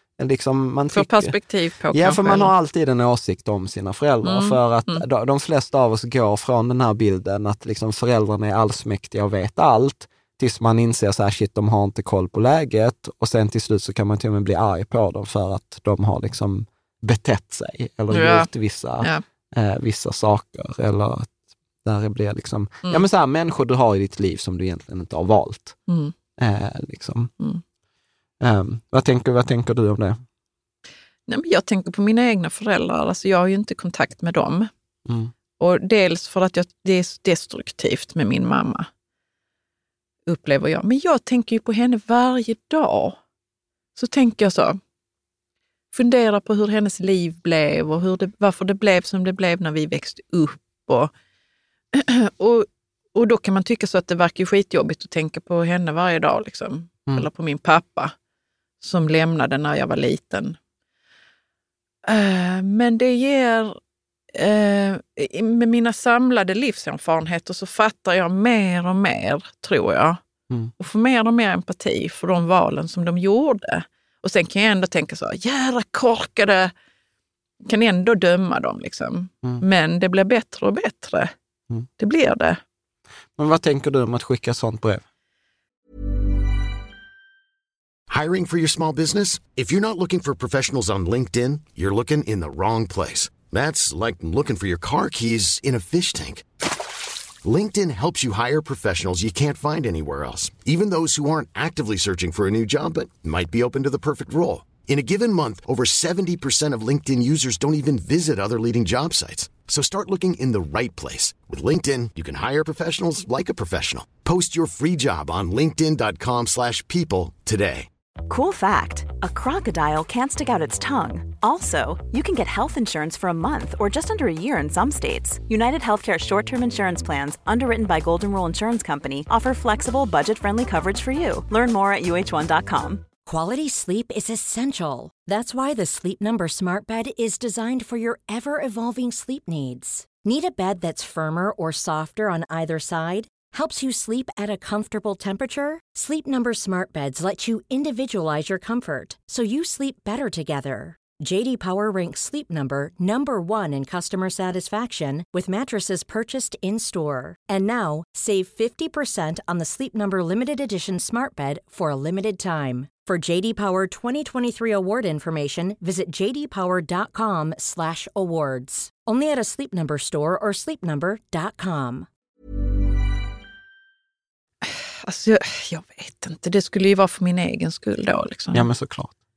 liksom... Man Få perspektiv på Ja, för man har alltid en åsikt om sina föräldrar. Mm, För att mm. de, de flesta av oss går från den här bilden att liksom föräldrarna är allsmäktiga och vet allt, tills man inser så här, shit, de har inte koll på läget. Och sen till slut så kan man till och med bli arg på dem för att de har liksom betett sig eller Ja. gjort vissa, Ja. Eh, vissa saker. Eller att där det blir liksom, Mm. ja men så här, människor du har i ditt liv som du egentligen inte har valt. Mm. Eh, liksom. Ehm, vad, tänker, vad tänker du om det? Nej, men jag tänker på mina egna föräldrar. Alltså, jag har ju inte kontakt med dem. Mm. Och dels för att jag, det är destruktivt med min mamma, upplever jag. Men jag tänker ju på henne varje dag. Så tänker jag så, fundera på hur hennes liv blev och hur det, varför det blev som det blev när vi växte upp. Och, och, och då kan man tycka så att det verkar skitjobbigt att tänka på henne varje dag. Liksom. Mm. Eller på min pappa som lämnade när jag var liten. Eh, Men det ger eh, med mina samlade livserfarenheter så fattar jag mer och mer, tror jag. Mm. Och får mer och mer empati för de valen som de gjorde. Och sen kan jag ändå tänka så, jävla korkade, kan ändå döma dem. Liksom. Mm. Men det blir bättre och bättre. Mm. Det blir det. Men vad tänker du om att skicka sånt brev? Hiring for your small business? If you're not looking for professionals on LinkedIn, you're looking in the wrong place. That's like looking for your car keys in a fish tank. LinkedIn helps you hire professionals you can't find anywhere else, even those who aren't actively searching for a new job but might be open to the perfect role. In a given month, over 70% of LinkedIn users don't even visit other leading job sites. So start looking in the right place. With LinkedIn, you can hire professionals like a professional. Post your free job on linkedin.com/people slash people today. Cool fact a crocodile can't stick out its tongue. Also, you can get health insurance for a month or just under a year in some states. United Healthcare short term insurance plans, underwritten by Golden Rule Insurance Company, offer flexible, budget friendly coverage for you. Learn more at uh1.com. Quality sleep is essential. That's why the Sleep Number Smart Bed is designed for your ever evolving sleep needs. Need a bed that's firmer or softer on either side? Helps you sleep at a comfortable temperature? Sleep Number Smart Beds let you individualize your comfort so you sleep better together. JD Power ranks Sleep Number number 1 in customer satisfaction with mattresses purchased in-store. And now, save 50% on the Sleep Number limited edition Smart Bed for a limited time. For JD Power 2023 award information, visit jdpower.com/awards. Only at a Sleep Number store or sleepnumber.com. Alltså, jag, jag vet inte, det skulle ju vara för min egen skull då. Liksom. Ja, men såklart.